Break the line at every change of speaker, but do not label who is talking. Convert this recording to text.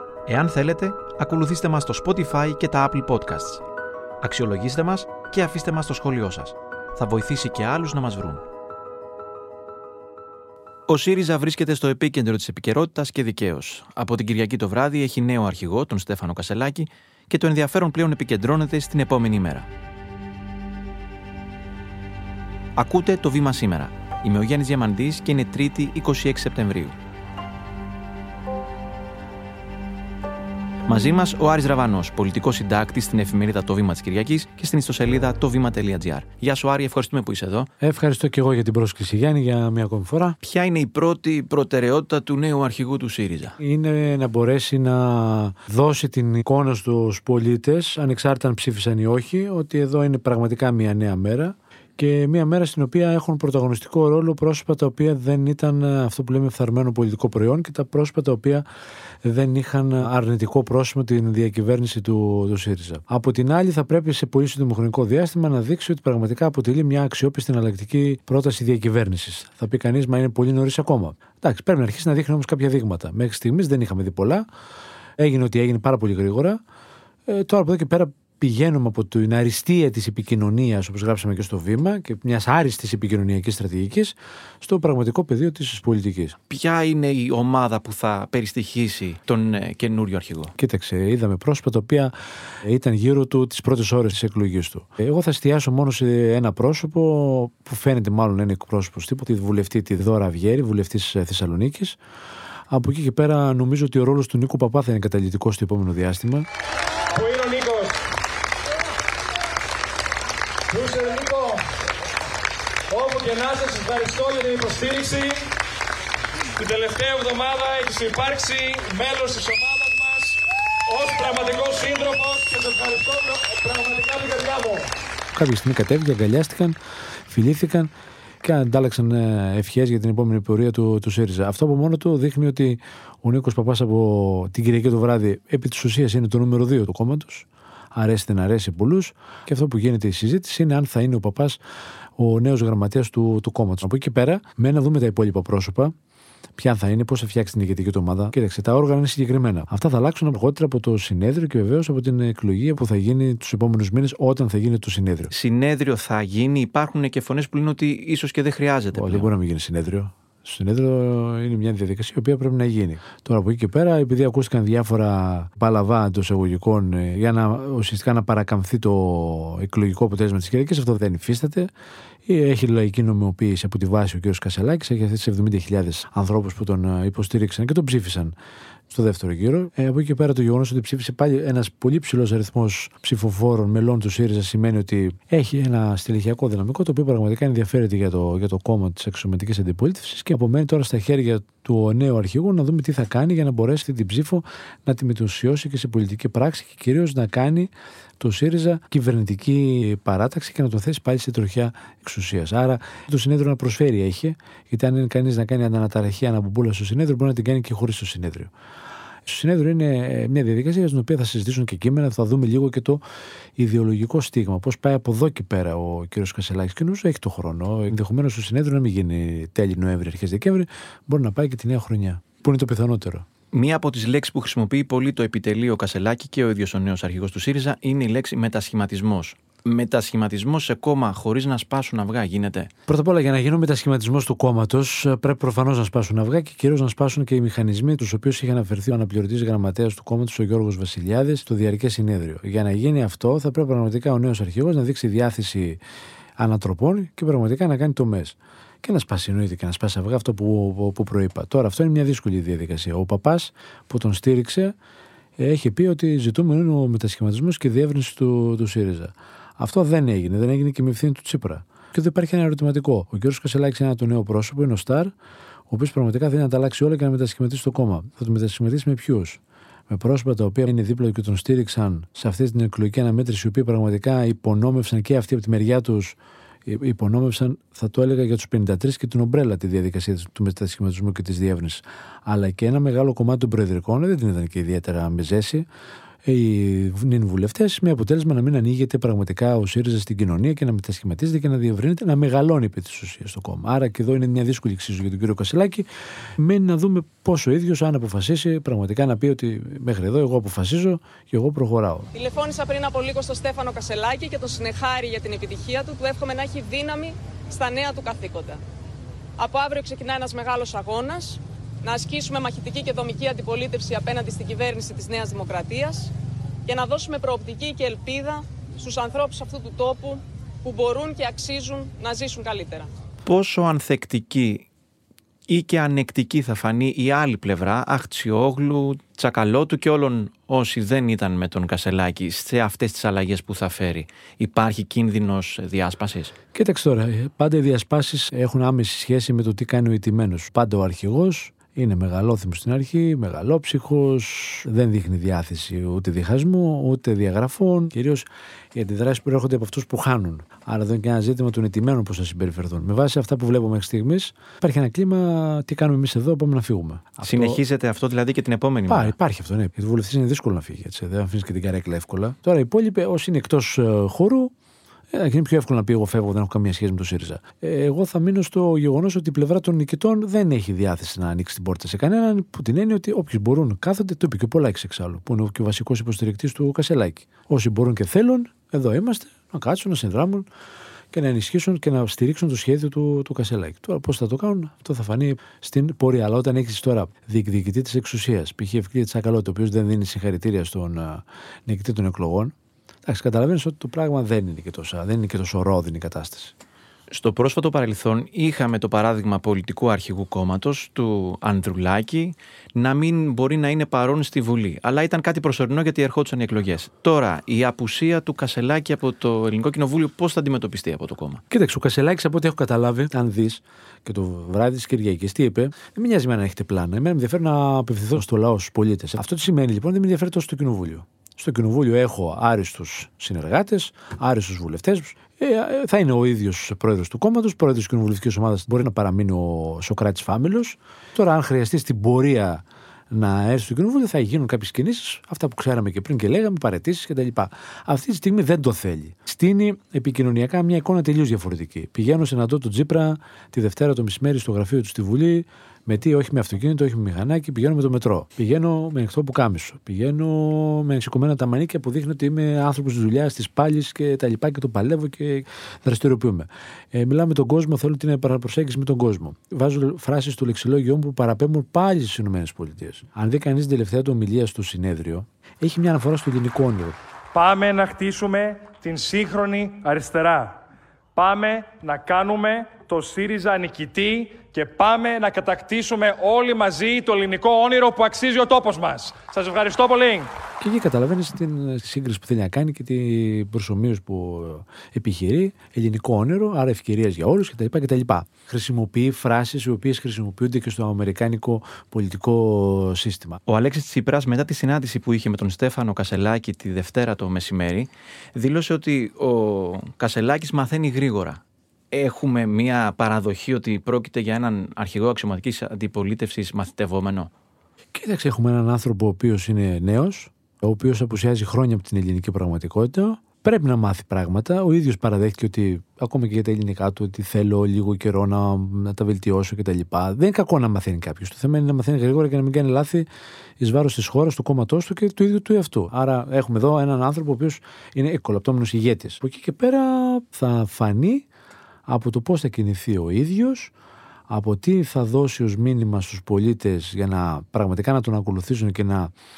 Εάν θέλετε, ακολουθήστε μας στο Spotify και τα Apple Podcasts. Αξιολογήστε μας και αφήστε μας το σχόλιο σας. Θα βοηθήσει και άλλους να μας βρουν. Ο ΣΥΡΙΖΑ βρίσκεται στο επίκεντρο της επικαιρότητας και δικαίως. Από την Κυριακή το βράδυ έχει νέο αρχηγό, τον Στέφανο Κασελάκη, και το ενδιαφέρον πλέον επικεντρώνεται στην επόμενη μέρα. Ακούτε το βήμα σήμερα. Είμαι ο Γιάννης Διαμαντής και είναι 3η 26 Σεπτεμβρίου. Μαζί μας ο Άρης Ραβανός, πολιτικός συντάκτης στην εφημερίδα Το Βήμα της Κυριακής και στην ιστοσελίδα τοβήμα.gr. Γεια σου, Άρη, ευχαριστούμε που είσαι εδώ.
Ευχαριστώ και εγώ για την πρόσκληση, Γιάννη, για μια ακόμη φορά.
Ποια είναι η πρώτη προτεραιότητα του νέου αρχηγού του ΣΥΡΙΖΑ,
Είναι να μπορέσει να δώσει την εικόνα στους πολίτες, ανεξάρτητα αν ψήφισαν ή όχι, ότι εδώ είναι πραγματικά μια νέα μέρα και μια μέρα στην οποία έχουν πρωταγωνιστικό ρόλο πρόσωπα τα οποία δεν ήταν αυτό που λέμε φθαρμένο πολιτικό προϊόν και τα πρόσωπα τα οποία δεν είχαν αρνητικό πρόσωπο την διακυβέρνηση του, του ΣΥΡΙΖΑ. Από την άλλη, θα πρέπει σε πολύ σύντομο χρονικό διάστημα να δείξει ότι πραγματικά αποτελεί μια αξιόπιστη εναλλακτική πρόταση διακυβέρνησης. Θα πει κανείς, μα είναι πολύ νωρίς ακόμα. Εντάξει, πρέπει να αρχίσει να δείχνει όμως κάποια δείγματα. Μέχρι στιγμής δεν είχαμε δει πολλά. Έγινε ότι έγινε πάρα πολύ γρήγορα. Ε, τώρα από εδώ και πέρα πηγαίνουμε από την αριστεία της επικοινωνίας όπως γράψαμε και στο βήμα και μιας άριστης επικοινωνιακής στρατηγικής στο πραγματικό πεδίο της πολιτικής.
Ποια είναι η ομάδα που θα περιστοιχίσει τον ε, καινούριο αρχηγό;
Κοίταξε, είδαμε πρόσωπα τα οποία ήταν γύρω του τις πρώτες ώρες της εκλογής του. Εγώ θα εστιάσω μόνο σε ένα πρόσωπο που φαίνεται μάλλον είναι εκπρόσωπος τύπου, τη βουλευτή τη Δώρα Βιέρη, βουλευτής Θεσσαλονίκης. Από εκεί και πέρα νομίζω ότι ο ρόλος του Νίκου Παπά θα είναι καταλητικός στο επόμενο διάστημα.
Και να σας ευχαριστώ για την υποστήριξη. Την τελευταία εβδομάδα έχει υπάρξει μέλος της ομάδας μας ως πραγματικός σύντροφος και σε ευχαριστώ πραγματικά την καρδιά μου.
Κάποια στιγμή κατέβηκε, αγκαλιάστηκαν, φιλήθηκαν και αντάλλαξαν ε, ευχές για την επόμενη πορεία του, του ΣΥΡΙΖΑ. Αυτό από μόνο του δείχνει ότι ο Νίκος Παπάς από την Κυριακή το βράδυ επί της ουσίας είναι το νούμερο 2 του κόμματος. Αρέσει να αρέσει πολλούς. Και αυτό που γίνεται η συζήτηση είναι αν θα είναι ο παπάς ο νέος γραμματέας του, του κόμματος. Από εκεί και πέρα, με να δούμε τα υπόλοιπα πρόσωπα, ποια θα είναι, πώς θα φτιάξει την ηγετική του ομάδα. Κοίταξε, τα όργανα είναι συγκεκριμένα. Αυτά θα αλλάξουν αργότερα από το συνέδριο και βεβαίως από την εκλογή που θα γίνει τους επόμενους μήνες όταν θα γίνει το συνέδριο.
Συνέδριο θα γίνει, υπάρχουν και φωνές που λένε ότι ίσως και δεν χρειάζεται.
δεν μπορεί να μην γίνει συνέδριο. Στο συνέδριο είναι μια διαδικασία η οποία πρέπει να γίνει. Τώρα από εκεί και πέρα, επειδή ακούστηκαν διάφορα παλαβά εντός εισαγωγικών ε, για να ουσιαστικά να παρακαμφθεί το εκλογικό αποτέλεσμα της Κυριακής, αυτό δεν υφίσταται. Έχει λαϊκή νομιμοποίηση από τη βάση ο κ. Κασελάκης, έχει αυτές τις 70.000 ανθρώπους που τον ε, υποστήριξαν και τον ψήφισαν στο δεύτερο γύρο. Ε, από εκεί και πέρα το γεγονός ότι ψήφισε πάλι ένας πολύ ψηλός αριθμός ψηφοφόρων μελών του ΣΥΡΙΖΑ σημαίνει ότι έχει ένα στελεχειακό δυναμικό το οποίο πραγματικά ενδιαφέρεται για το, για το κόμμα της εξωματική αντιπολίτευσης και απομένει τώρα στα χέρια του νέου αρχηγού να δούμε τι θα κάνει για να μπορέσει την ψήφο να τη μετουσιώσει και σε πολιτική πράξη και κυρίως να κάνει το ΣΥΡΙΖΑ κυβερνητική παράταξη και να το θέσει πάλι σε τροχιά εξουσίας. Άρα το συνέδριο να προσφέρει έχει, γιατί αν είναι κανείς να κάνει αναταραχή αναπομπούλα στο συνέδριο, μπορεί να την κάνει και χωρίς το συνέδριο. Στο συνέδριο είναι μια διαδικασία στην οποία θα συζητήσουν και κείμενα, θα δούμε λίγο και το ιδεολογικό στίγμα. Πώς πάει από εδώ και πέρα ο κ. Κασελάκης. Και νομίζω έχει το χρόνο. Ενδεχομένως το συνέδριο να μην γίνει τέλη Νοέμβρη, αρχές Δεκέμβρη, μπορεί να πάει και τη νέα χρονιά. Που είναι το πιθανότερο.
Μία από τις λέξεις που χρησιμοποιεί πολύ το επιτελείο Κασελάκη και ο ίδιος ο νέος αρχηγός του ΣΥΡΙΖΑ είναι η λέξη μετασχηματισμός. Μετασχηματισμός σε κόμμα χωρίς να σπάσουν αυγά γίνεται.
Πρώτα απ' όλα, για να γίνει ο μετασχηματισμός του κόμματος, πρέπει προφανώς να σπάσουν αυγά και κυρίως να σπάσουν και οι μηχανισμοί τους οποίου είχε αναφερθεί ο αναπληρωτής γραμματέας του κόμματος, ο Γιώργος Βασιλιάδης, στο διαρκές συνέδριο. Για να γίνει αυτό, θα πρέπει πραγματικά ο νέος αρχηγός να δείξει διάθεση ανατροπών και πραγματικά να κάνει τομές και να σπάσει εννοείται και να σπάσει αυγά αυτό που, που, που προείπα. Τώρα αυτό είναι μια δύσκολη διαδικασία. Ο παπάς που τον στήριξε έχει πει ότι ζητούμε είναι ο μετασχηματισμός και η διεύρυνση του, του ΣΥΡΙΖΑ. Αυτό δεν έγινε. Δεν έγινε και με ευθύνη του Τσίπρα. Και εδώ υπάρχει ένα ερωτηματικό. Ο κ. Κασελάκης είναι ένα το νέο πρόσωπο, είναι ο Σταρ, ο οποίος πραγματικά θέλει να τα αλλάξει όλα και να μετασχηματίσει το κόμμα. Θα το μετασχηματίσει με ποιους; Με πρόσωπα τα οποία είναι δίπλα και τον στήριξαν σε αυτή την εκλογική αναμέτρηση, οι οποίοι πραγματικά υπονόμευσαν και αυτοί από τη μεριά τους υπονόμευσαν, θα το έλεγα για τους 53 και την ομπρέλα τη διαδικασία του μετασχηματισμού και της διεύρυνσης. Αλλά και ένα μεγάλο κομμάτι των προεδρικών δεν την ήταν και ιδιαίτερα μεζέση. Οι νυν βουλευτές, με αποτέλεσμα να μην ανοίγεται πραγματικά ο ΣΥΡΙΖΑ στην κοινωνία και να μετασχηματίζεται και να διευρύνεται, να μεγαλώνει επί της ουσίας το κόμμα. Άρα και εδώ είναι μια δύσκολη εξίσου για τον κύριο Κασελάκη. Μένει να δούμε πόσο ο ίδιος, αν αποφασίσει, πραγματικά να πει ότι μέχρι εδώ εγώ αποφασίζω και εγώ προχωράω.
Τηλεφώνησα πριν από λίγο στο Στέφανο Κασελάκη και το συνεχάρι για την επιτυχία του. Του εύχομαι να έχει δύναμη στα νέα του καθήκοντα. Από αύριο ξεκινά ένας μεγάλος αγώνας να ασκήσουμε μαχητική και δομική αντιπολίτευση απέναντι στην κυβέρνηση της Νέας Δημοκρατίας και να δώσουμε προοπτική και ελπίδα στους ανθρώπους αυτού του τόπου που μπορούν και αξίζουν να ζήσουν καλύτερα.
Πόσο ανθεκτική ή και ανεκτική θα φανεί η άλλη πλευρά, Αχτσιόγλου, Τσακαλώτου και όλων όσοι δεν ήταν με τον Κασελάκη σε αυτές τις αλλαγές που θα φέρει. Υπάρχει κίνδυνος διάσπασης;
Κοίταξε τώρα, πάντα οι διασπάσεις έχουν άμεση σχέση με το τι κάνει ο ηττημένος. Πάντα ο αρχηγός είναι μεγαλόθυμος στην αρχή, μεγαλόψυχος, δεν δείχνει διάθεση ούτε διχασμού, ούτε διαγραφών. Κυρίως οι αντιδράσεις προέρχονται από αυτούς που χάνουν. Άρα εδώ είναι και ένα ζήτημα των ετοιμένων πώς θα συμπεριφερθούν. Με βάση αυτά που βλέπουμε μέχρι στιγμής, υπάρχει ένα κλίμα τι κάνουμε εμείς εδώ, πάμε να φύγουμε.
Συνεχίζεται αυτό δηλαδή και την επόμενη
μέρα. Υπάρχει αυτό, ναι. Γιατί ο βουλευτή είναι δύσκολο να φύγει. Έτσι. Δεν αφήνεις και την καρέκλα εύκολα. Τώρα οι υπόλοιποι, όσοι είναι εκτός ε, χώρου, ε, είναι πιο εύκολο να πει εγώ φεύγω, δεν έχω καμία σχέση με το ΣΥΡΙΖΑ. Ε, εγώ θα μείνω στο γεγονός ότι η πλευρά των νικητών δεν έχει διάθεση να ανοίξει την πόρτα σε κανέναν, που την έννοια ότι όποιοι μπορούν κάθονται, το είπε και ο Πολάκης εξάλλου, που είναι και ο βασικός υποστηρικτής του Κασελάκη. Όσοι μπορούν και θέλουν, εδώ είμαστε, να κάτσουν, να συνδράμουν και να ενισχύσουν και να στηρίξουν το σχέδιο του, του Κασελάκη. Τώρα πώς θα το κάνουν, αυτό θα φανεί στην πορεία. Αλλά όταν έχεις τώρα διεκδικητή της εξουσίας, π.χ. Ευκλήτη Τσακαλώτη, ο οποίος δεν δίνει συγχαρητήρια στον uh, νικητή των εκλογών, Εντάξει, καταλαβαίνεις ότι το πράγμα δεν είναι και τόσο, δεν είναι και τόσο ρόδινη η κατάσταση.
Στο πρόσφατο παρελθόν είχαμε το παράδειγμα πολιτικού αρχηγού κόμματος του Ανδρουλάκη να μην μπορεί να είναι παρόν στη Βουλή. Αλλά ήταν κάτι προσωρινό γιατί ερχόντουσαν οι εκλογές. Τώρα, η απουσία του Κασελάκη από το Ελληνικό Κοινοβούλιο πώς θα αντιμετωπιστεί από το κόμμα;
Κοίταξε, ο Κασελάκης από ό,τι έχω καταλάβει, αν δεις και το βράδυ της Κυριακής, τι είπε, δεν με νοιάζει με να έχετε πλάνα. Εμένα με ενδιαφέρει να απευθυνθώ στο λαό, στους πολίτες. Αυτό τι σημαίνει λοιπόν, δεν με ενδιαφέρει τόσο το Κοινοβούλιο. Στο Κοινοβούλιο έχω άριστους συνεργάτες, άριστους βουλευτές. Ε, θα είναι ο ίδιος πρόεδρος του κόμματος, πρόεδρος της κοινοβουλευτικής ομάδας μπορεί να παραμείνει ο Σοκράτης Φάμιλος. Τώρα αν χρειαστεί στην πορεία να έρθει στο κοινοβούλιο, θα γίνουν κάποιες κινήσεις, αυτά που ξέραμε και πριν και λέγαμε, παρετήσεις κτλ. Αυτή τη στιγμή δεν το θέλει. Στείνει επικοινωνιακά μια εικόνα τελείως διαφορετική. Πηγαίνω σε ένα του Τζίπρα τη Δευτέρα το μεσημέρι στο γραφείο του στη Βουλή, με τι, όχι με αυτοκίνητο, όχι με μηχανάκι, πηγαίνω με το μετρό. Πηγαίνω με ανοιχτό που κάμισο. Πηγαίνω με σηκωμένα τα μανίκια που δείχνει ότι είμαι άνθρωπος της δουλειάς, της πάλης και τα λοιπά και το παλεύω και δραστηριοποιούμε. Ε, μιλάω με τον κόσμο, θέλω την παραπροσέγγιση με τον κόσμο. Βάζω φράσεις στο λεξιλόγιο μου που παραπέμπουν πάλι στις ΗΠΑ. Αν δει κανείς την τελευταία του ομιλία στο συνέδριο, έχει μια αναφορά στο ελληνικό όνειρο.
Πάμε να χτίσουμε την σύγχρονη αριστερά. Πάμε να κάνουμε το ΣΥΡΙΖΑ νικητή και πάμε να κατακτήσουμε όλοι μαζί το ελληνικό όνειρο που αξίζει ο τόπος μας. Σας ευχαριστώ πολύ.
Και εκεί καταλαβαίνεις την σύγκριση που θέλει να κάνει και την προσωμείωση που επιχειρεί. Ελληνικό όνειρο, άρα ευκαιρίες για όλους κτλ. κτλ. Χρησιμοποιεί φράσεις οι οποίες χρησιμοποιούνται και στο αμερικάνικο πολιτικό σύστημα.
Ο Αλέξης Τσίπρας, μετά τη συνάντηση που είχε με τον Στέφανο Κασελάκη τη Δευτέρα το μεσημέρι, δήλωσε ότι ο Κασελάκης μαθαίνει γρήγορα έχουμε μία παραδοχή ότι πρόκειται για έναν αρχηγό αξιωματικής αντιπολίτευσης μαθητευόμενο;
Κοίταξε, έχουμε έναν άνθρωπο ο οποίος είναι νέος, ο οποίος απουσιάζει χρόνια από την ελληνική πραγματικότητα. Πρέπει να μάθει πράγματα. Ο ίδιος παραδέχτηκε ότι, ακόμα και για τα ελληνικά του, ότι θέλω λίγο καιρό να, να τα βελτιώσω κτλ. Δεν είναι κακό να μαθαίνει κάποιος. Το θέμα είναι να μαθαίνει γρήγορα και να μην κάνει λάθη εις βάρος της χώρας, του κόμματός του και του ίδιου του εαυτού. Άρα έχουμε εδώ έναν άνθρωπο ο οποίος είναι εκολαπτώμενο ηγέτης. Από εκεί και πέρα θα φανεί από το πώς θα κινηθεί ο ίδιος, από τι θα δώσει ως μήνυμα στους πολίτες για να πραγματικά να τον ακολουθήσουν και να